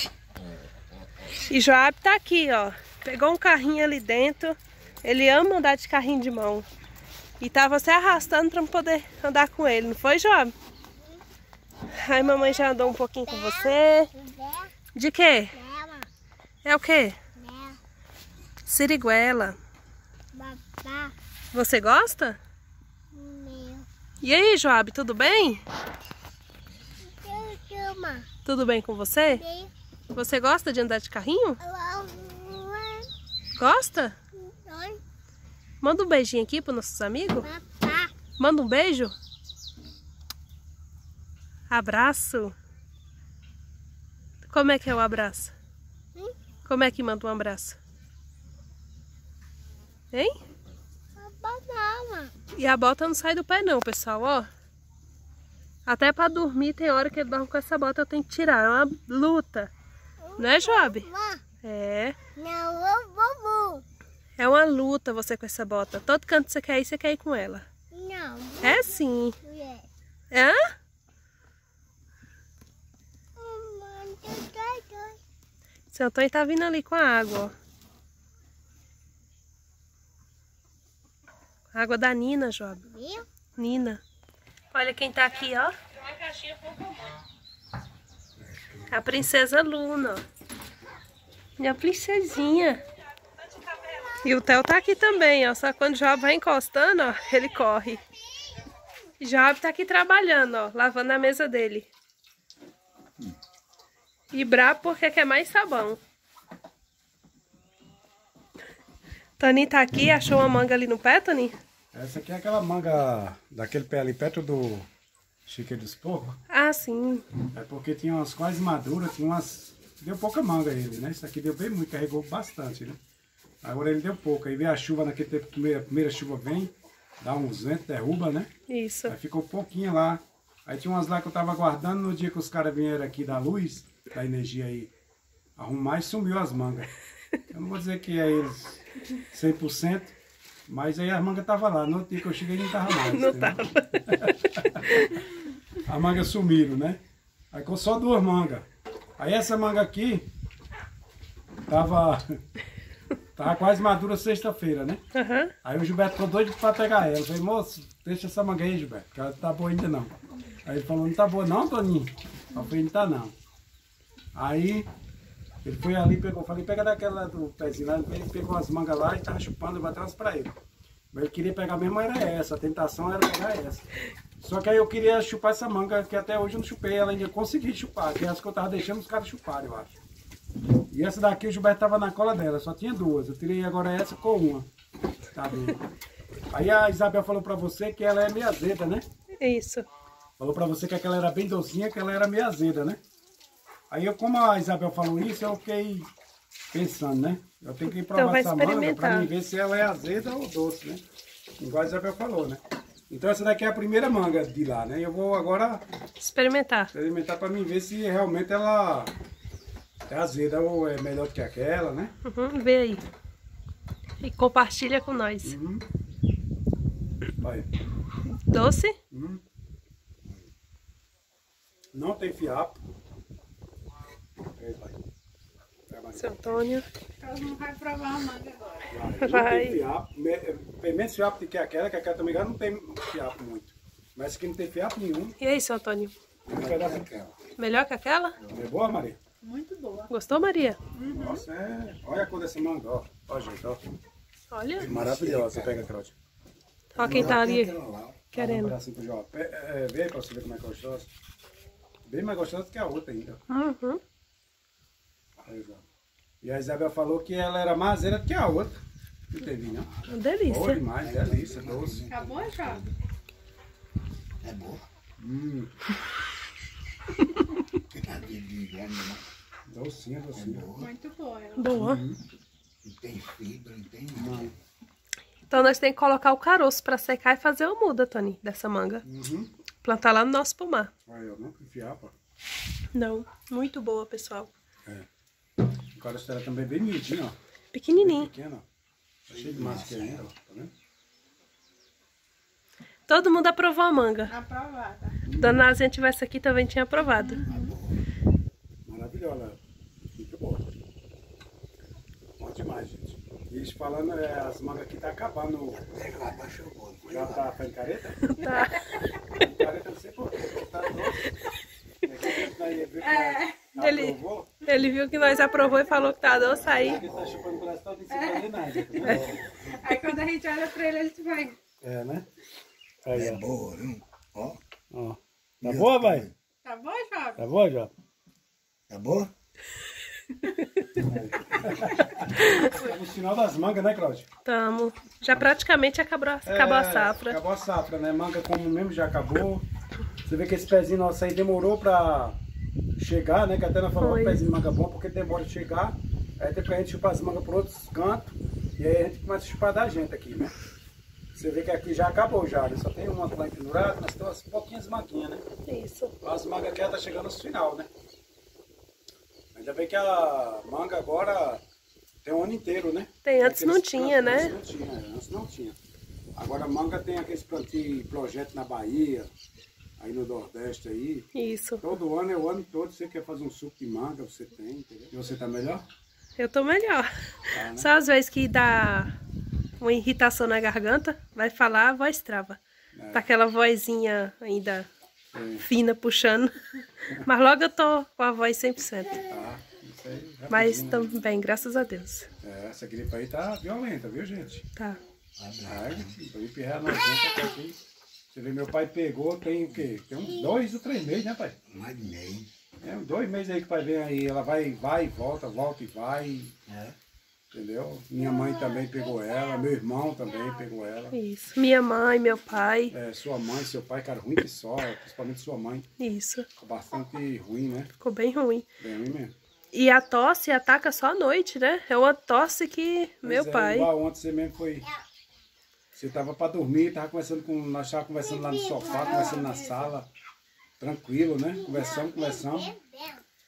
E Joab tá aqui, ó. Pegou um carrinho ali dentro. Ele ama andar de carrinho de mão. E tava se arrastando pra poder andar com ele, não foi, Joab? Aí mamãe já andou um pouquinho com você. De quê? É o quê? Siriguela. Você gosta? E aí, Joab, tudo bem? Tudo bem com você? Você gosta de andar de carrinho? Gosta? Manda um beijinho aqui para nossos amigos. Manda um beijo. Abraço. Como é que é o abraço? Como é que manda um abraço? Hein? E a bota não sai do pé não, pessoal, ó. Até para dormir tem hora que ele dorme com essa bota, eu tenho que tirar. É uma luta. Não é, Job? É. Não, vovô. É uma luta você com essa bota. Todo canto que você quer ir, você quer ir com ela. Não, É sim. mulher. Hã? Seu Antônio tá vindo ali com a água, ó. Água da Nina, Job. Viu? Nina. Olha quem tá aqui, ó. A princesa Luna, ó. Minha princesinha. E o Theo tá aqui também, ó. Só que quando o Job vai encostando, ó, ele corre. Job tá aqui trabalhando, ó. Lavando a mesa dele. E brabo porque quer mais sabão. Toninho tá aqui, achou uma manga ali no pé, Toninho? Essa aqui é aquela manga daquele pé ali perto do chiqueiro dos porcos. Ah, sim. É porque tinha umas quase maduras, tinha umas. Deu pouca manga ele, né? Isso aqui deu bem muito, carregou bastante, né? Agora ele deu pouco. Aí veio a chuva naquele tempo, a primeira, a primeira chuva vem, dá uns ventos, derruba, né? Isso. Aí ficou pouquinho lá. Aí tinha umas lá que eu tava guardando no dia que os caras vieram aqui da luz, da energia aí, arrumar e sumiu as mangas. Eu não vou dizer que é eles 100%, mas aí as mangas estavam lá. No dia que eu cheguei não tava mais. Não tava. As mangas sumiram, né? Aí ficou só duas mangas. Aí essa manga aqui tava, tava quase madura sexta-feira, né? Aham. Aí o Gilberto ficou doido pra pegar ela. Eu falei, moço, deixa essa manga aí, Gilberto, que ela não tá boa ainda não. Aí ele falou, não tá boa não, Toninho? Eu falei, não tá não. Aí ele foi ali, pegou, falei, pega daquela do pezinho lá, ele pegou as mangas lá e tava chupando, eu bateu umas pra ele. Mas ele queria pegar mesmo, era essa, a tentação era pegar essa. Só que aí eu queria chupar essa manga, que até hoje eu não chupei, ela ainda consegui chupar, que é as que eu tava deixando os caras chuparem, eu acho. E essa daqui o Gilberto tava na cola dela, só tinha duas. Eu tirei agora essa com uma. Tá vendo? Aí a Isabel falou pra você que ela é meio azeda, né? Isso. Falou pra você que aquela era bem docinha, que ela era meio azeda, né? Aí eu, como a Isabel falou isso, eu fiquei pensando, né? Eu tenho que provar Então vai essa manga pra mim ver se ela é azeda ou doce, né? Igual a Isabel falou, né? Então essa daqui é a primeira manga de lá, né? Eu vou agora Experimentar. experimentar pra mim ver se realmente ela é azeda ou é melhor do que aquela, né? Uhum, vê aí. E compartilha com nós. Uhum. Olha. Doce? Uhum. Não tem fiapo. Vai. Seu Antônio. Ela não vai provar a manga agora. Vai. Não tem fiapo. Me- Tem menos fiapo do que aquela, que aquela também não tem fiapo muito. Mas aqui não tem fiapo nenhum. E aí, seu Antônio? Um pedaço Aquela. Melhor que aquela? É boa, Maria? Muito boa. Gostou, Maria? Nossa, é... Olha a cor dessa manga, ó. Ó, gente, ó. Olha. Maravilhosa. Pega, Cláudia. Ó quem tá ali. Um querendo. pedacinho pro João. Pe- É, vê pra você ver como é gostosa. Bem mais gostosa que a outra ainda. Uhum. E a Isabel falou que ela era mais do que a outra. Não teve, não. Uma Boa delícia. demais, delícia, doce. Acabou, Jovem? É boa. Hum, Que de grande, né? docinha, docinha. Muito boa. ela. Boa. Não tem fibra, não tem nada. Então nós temos que colocar o caroço pra secar e fazer uma muda, Tony, dessa manga. Uhum. Plantar lá no nosso pomar. Aí, ó, não tem fiapo. Não, muito boa, pessoal. O caroço dela também é bem miudinho, ó. Bem Pequenininho. pequeno, ó. Tá cheio de massa aqui ainda, ó. Tá vendo? Todo mundo aprovou a manga. Aprovada. Dona Nazinha tivesse aqui também tinha aprovado. Maravilhosa. Muito boa. Bom demais, gente. E eles falando, é, as mangas aqui tá acabando. Pega lá, baixa o bolo. Já tá fazendo careta? Tá. careta não sei porquê, tá doce. É. Ele-? Ele viu que nós aprovou e falou que tá doce aí. Ele tá chupando o braço todo de nada. Aí quando a gente olha pra ele, a gente vai. É, né? Aí, É ó. boa, viu? Ó, ó. Tá boa, vai? Tá bom, Jovem? Tá boa, já? tá boa? Tá no final das mangas, né, Cláudio? Tamo. Já praticamente acabou, a- acabou a É, safra. Acabou a safra, né? Manga como mesmo já acabou. Você vê que esse pezinho nosso aí demorou pra chegar, né? Que até nós falamos que pezinho de manga bom porque demora de chegar. Aí tem pra gente chupar as mangas por outros cantos. E aí a gente começa a chupar da gente aqui, né? Você vê que aqui já acabou já, né? Só tem uma lá pendurada, mas tem umas pouquinhas manguinhas, né? Isso. As mangas aqui ela tá chegando no final, né? Ainda bem que a manga agora tem um ano inteiro, né? Tem, antes não Aqueles tinha, plantios, né? Antes não tinha, antes não tinha. Agora a manga tem aqueles plantio, projeto na Bahia, aí no Nordeste aí. Isso. Todo ano é o ano todo, você quer fazer um suco de manga, você tem, entendeu? E você tá melhor? Eu tô melhor. Tá, né? Só às vezes que dá uma irritação na garganta, vai falar, a voz trava. Tá aquela vozinha ainda Sim. fina puxando. Mas logo eu tô com a voz 100%. Tá, isso aí. Mas estamos bem, graças a Deus. né? É, essa gripe aí tá violenta, viu, gente? Tá. Ai, gripe nojenta que aqui. Você vê, meu pai pegou, tem o quê? Tem uns dois ou três meses, né, pai? Mais de meio. É, uns dois meses aí que o pai vem aí. Ela vai, vai e volta, volta e vai. É. Entendeu? Minha mãe também pegou ela, meu irmão também pegou ela. Isso. Minha mãe, meu pai. É, sua mãe, seu pai, cara, ruim que só, principalmente sua mãe. Isso. Ficou bastante ruim, né? Ficou bem ruim. Bem ruim mesmo. E a tosse ataca só à noite, né? É uma tosse que meu Pois é, pai. Igual ontem você mesmo foi. Você tava pra dormir, tava conversando com. Nós tava conversando lá no sofá, conversando na sala. Tranquilo, né? Conversamos, conversamos.